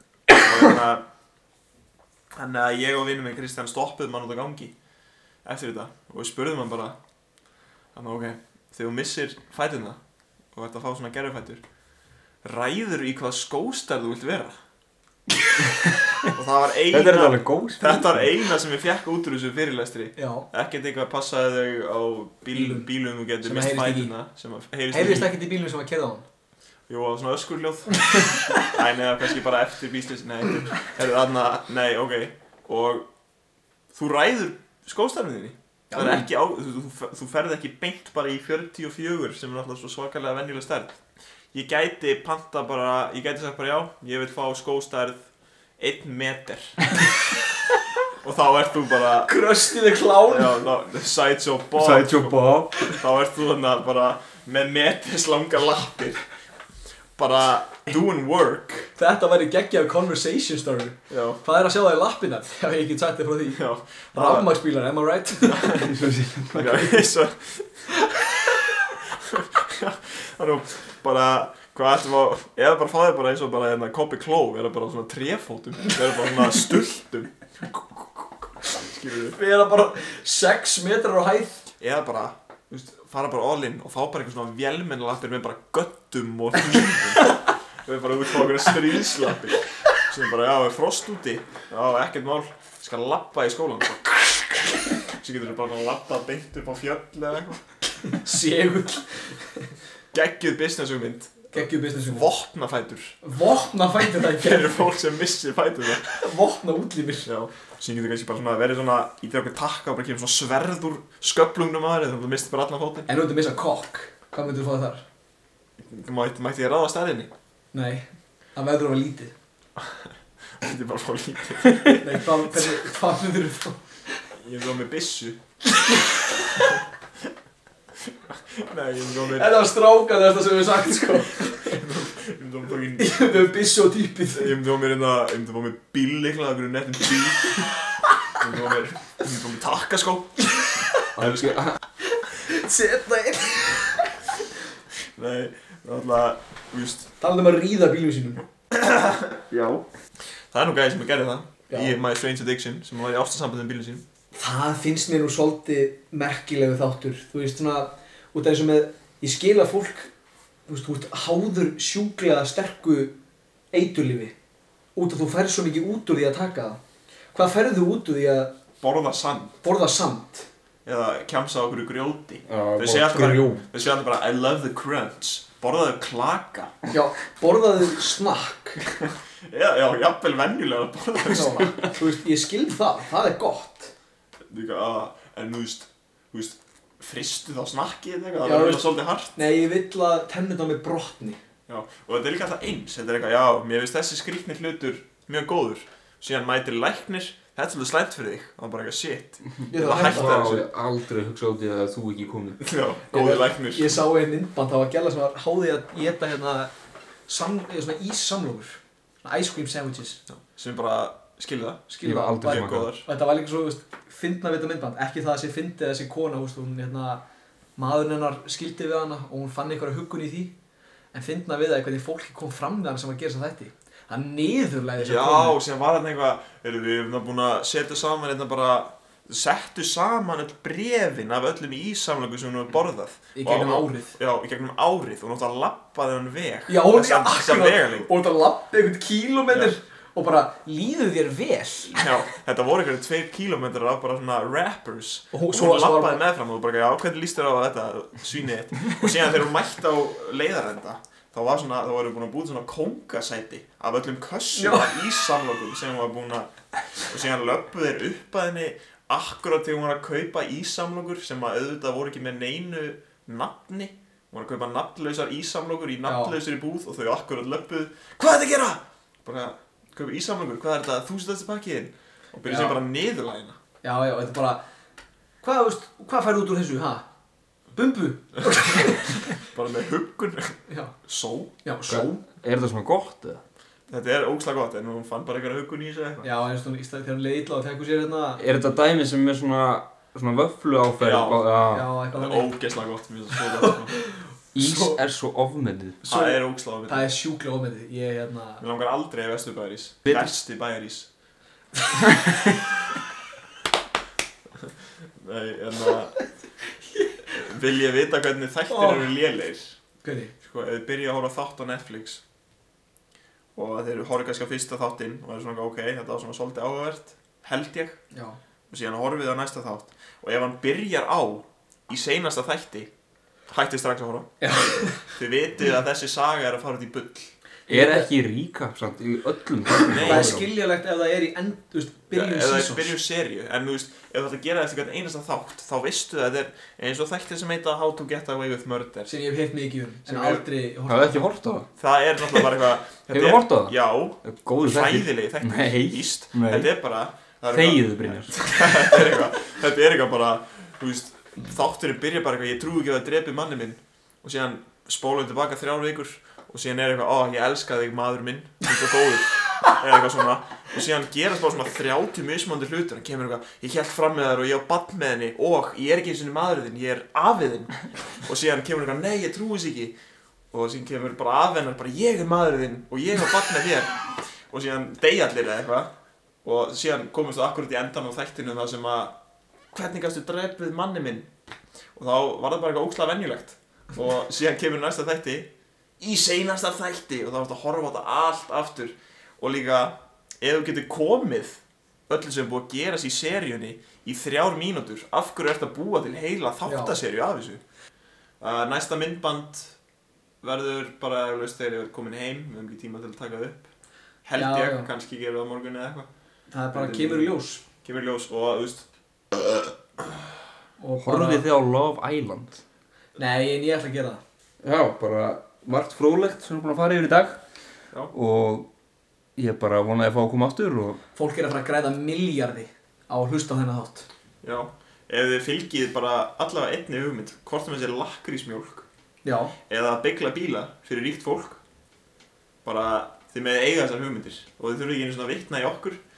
Og hérna Þannig að ég og vinnum minn Kristján stoppuðum hann út á gangi Eftir þetta Og við spurðum hann bara Þannig ok Þegar þú missir fætuna Og ert að fá svona gerðufætur Ræður í hvaða skóstarð þú vilt vera Og það var eina Þetta er alveg góð. Þetta var eina sem ég fekk út úr þessu fyrirlestri Já. Ekkert eitthvað passaði þau á bílum, Bílum. bílum og getur Sem mist heyrist ekki. fætuna sem að heyrist Heyrðist ekkert í bílunum sem að kerða á hann. Jú, það var svona öskurljóð Nei, neða, kannski bara eftir bíslis Nei, er þarna, nei, ok Og þú ræður skóstarfinu þinni Það er ekki á, þú, þú, þú ferð ekki beint bara í 44 sem er alltaf svo svakalega venjuleg stærð ég gæti panta bara, ég gæti sagt bara já, ég vil fá skóstærð 1 meter og þá ert þú bara Kröstiði klán já, þá, sideshow bob Sideshow Bob þá ert þú þarna bara með metis langa lappir bara doing work Þetta væri geggjaðu conversation story já, Hvað er að sjá það í lappina? Já, ég get sagt þér frá því já, Rafmagsbílar, am I right? já, ég svo þannig bara hvað ætlum að, eða bara fá þér bara eins og bara hérna Kobe Kló, vera bara á svona trefótum vera bara svona stultum skilur við Við erum bara 6 metrar á hæð eða bara, þú veist, fara bara all in og fá bara eitthvað svona vélmennalapir með bara göttum og hlýðum við bara út fá okkur stríðslapir sem bara, já, er frost úti já, ekkert mál, ég skal lappa í skólan bara, svo getur þú bara að lappa beint upp á fjöll eða eitthvað Segull geggjuð businessugmynd, Geggjaðu business vopnafætur Vopna fætur það ekki fyrir fólk sem missir fætur það Vopna útlýmir já, sem getur kannski bara svona verið svona í okkur takka og bara kemur svona sverð úr sköflungnum að þér þannig að þú mistir bara allan fótinn En þú ert að missa kokk Hvað myndir þú fá þar? mætti, mætti ég ráða stærðinni Nei, það verður að vera lítið þetta er bara fólk í Nei, hvað, hvernig, hvað myndir þú fá? Ég er svo með byssu Nei, ég er svo með Þetta var strákan þetta sem við sagt sko Ég er svo með Ég hefði byssu og típið Ég er svo með hérna Ég er svo með bíl eitthvað Akkur er nettum bíl Ég er svo með Ég er svo með takkaskó Setna inn Nei, það er alltaf Þú veist Talandi um að ríða bílum sínum Já Það er nú gæði sem að gera Já. það Í My Strange Addiction Sem var í ástasambandi með bílinn sín Það finnst mér nú svolítið merkilegu þáttur Þú veist svona Út af eins og með Ég skil að fólk Þú veist, þú ert háður sjúklega sterku eiturlifi Út af þú færð svo mikið út úr því að taka það Hvað færðu út úr því að Borða sand borða samt? Eða kjamsa okkur í grjóti Já, Þau bara segja alltaf bara grjó. Þau segja alltaf bara I love the crunch Borðaðu klaka Já, borðaðu snakk Já, já, jafnvel venjulega Borðaðu Já, Þú veist, ég skil það, það er gott Líka, að, en þú veist, þú veist, fristu þá snakkið eða Já, eitthvað, það þú verður veist. svolítið hart. Nei, ég vill að tennið á mig brotni Já, og þetta er líka alltaf eins, þetta er eitthvað, já, mér finnst þessi skrýtni hlutur mjög góður. Síðan mætir læknir, þetta er svolítið slæmt fyrir þig, og það er bara eitthvað shit. Ég Það hættar Það þessu. er aldrei hugsað út í það að þú ekki komið Já, góði læknir. Ég sá einn innband, það var gæla sem var háði að geta hérna sam, eða svona íssamlókur svona ice cream sandwiches Sem bara, skilja það, Ég skilur var það aldrei var- mjög smakað. góðar. og þetta var líka svo, þú veist, fyndna við þetta myndband ekki það að sé fyndi þessi kona, þú veist, hún hérna maðurinn hennar skildi við hana og hún fann einhverja huggun í því en fyndna við það hvernig fólki kom fram við hana sem að gera þess að þetta það niðurlega þess Já, síðan var þetta eitthvað, erum við erum það búin að setja saman þetta bara, settu saman öll brefin af öllum ísamlöku sem hún hefur borðað. Í gegnum Og- árið. Já, í gegnum árið, og náttúrulega lappaði hann veg. Já, hún er Þessa- þessa akkurat vegalengd. og þetta lappi einhvern kílómetr og bara líður þér vel Já, þetta voru einhverju tveir kílómetrar af bara svona rappers Og og hún- hún svo- svo var lappaði bara- meðfram og þú bara, já, hvernig líst þér á þetta svínið þitt og síðan þegar hún mætti á leiðarenda þá var svona, þá voru búin að búið svona kóngasæti af öllum kössum af ísamlokum sem hún var búin að og síðan löppu þeir upp að henni akkurat þegar hún var að kaupa ísamlokur sem að auðvitað voru ekki með neinu nafni hún var að kaupa nafnlausar ísamlokur í nafnlausir búð og þau akkurat löppuð hvað er þetta að gera? bara, kaupa ísamlokur, hvað er þetta, þúsundast pakkiðin og byrja sem bara niðurlægina Já, já, þetta er bara Hvað, veist, hvað færðu út úr þessu, ha? Bumbu? bara með huggun Já, só, já, svo Er þetta svona gott eða? þetta er ógslag gott en hún fann bara eitthvað huggun í þessu eða eitthvað Já, eins og hún í staði þegar hún leiði illa og fekk hún sér hérna Er þetta dæmi sem er svona, svona vöflu áferð? Já. Já, eitthvað það þannig er ógeðslega gott, mér finnst það svo gott sko. Ís Svo- er svo ofmennið Svo- það er ógslag gott Það er sjúklega ómyndið, ég er hérna mér langar aldrei að vestu bæjarís Við- versti bæjarís nei, en að vil ég vita hvernig þættir Ó. eru lélegir Hvernig? sko, ef þið byrja að horfa á þátt á Netflix og þeir eru horfið kannski á fyrsta þáttinn og er svona ok, þetta var svona svolítið áhugavert held ég, Já og síðan horfið á næsta þátt og ef hann byrjar á í seinasta þætti hættið strax að horfa Já. þið vitið að þessi saga er að fara út í bull Er ekki ríka samt í öllum þáttum? Nei. það er skiljalegt ef það er í end, þú veist, byrjun eða sísons byrjun seríu en þú veist, ef þú ætlar að gera þetta eitthvað einasta þátt þá veistu það, þetta er eins og þættir sem heita How to get away with murder sem ég hef heitt mikið um Sem en ég- aldrei horft Það er ekki hort á það. það er náttúrulega bara eitthvað þetta Hefurðu er- horft á það? Já, Það er Góður þættir. hræðilegi þættir, Nei. víst Nei. þetta er bara það er eitthvað- Þegiðu Brynjar. þetta er eitthvað, þetta er eitthvað bara, þú veist, þátturinn byrja bara eitthvað, ég trúi ekki að það drepi manni minn og síðan spólum við tilbaka þrjár vikur og síðan er eitthvað, ó, ég elska þig maður minn, þú ert svo góður, eða eitthvað svona og síðan gerast bara svona 30 mismandi hlutur, hann kemur eitthvað, ég held fram með þær og ég á bann með henni og ég er ekki eins og maður þinn, ég er afið þinn og síðan kemur eitthvað, nei, ég trúi þess ekki og síðan kemur bara af hennar, bara ég er maður þinn og ég á bann með þér og síðan deyja allir eða eitthvað og síðan komumst við akkurat í endan á þættinu það sem að hvernig gæstu drefið manni minn og þá var það bara eitthvað ókslega venjulegt og síðan kemur næsta þætti í seinasta þætti og þá varst að horfa á þetta allt aftur og líka ef þú getur komið öllu sem er búið að gerast í seríunni í þrjár mínútur af hverju ert að búa til heila þáttaserju af þessu uh, næsta myndband verður bara eflaust þegar ég verð komin heim við höfum ekki tíma til að taka það upp held Já, ég, já. kannski gerum við það á morgun eða eitthvað það er bara kemur í ljós kemur í ljós og þú veist og bara, Horfið þið á Love Island? nei en ég ætla að gera það Já, bara margt fróðlegt sem við erum búin að fara yfir í dag. Já. Og ég bara vonaði að fá að koma aftur og fólk er að fara að græða miljardi á að hlusta á þennan þátt já, ef þið fylgið bara allavega einni hugmynd hvort það með sér lakkrísmjólk já, eða að byggla bíla fyrir ríkt fólk bara þið með eiga þessar hugmyndir og þið þurfið ekki einu svona að vitna í okkur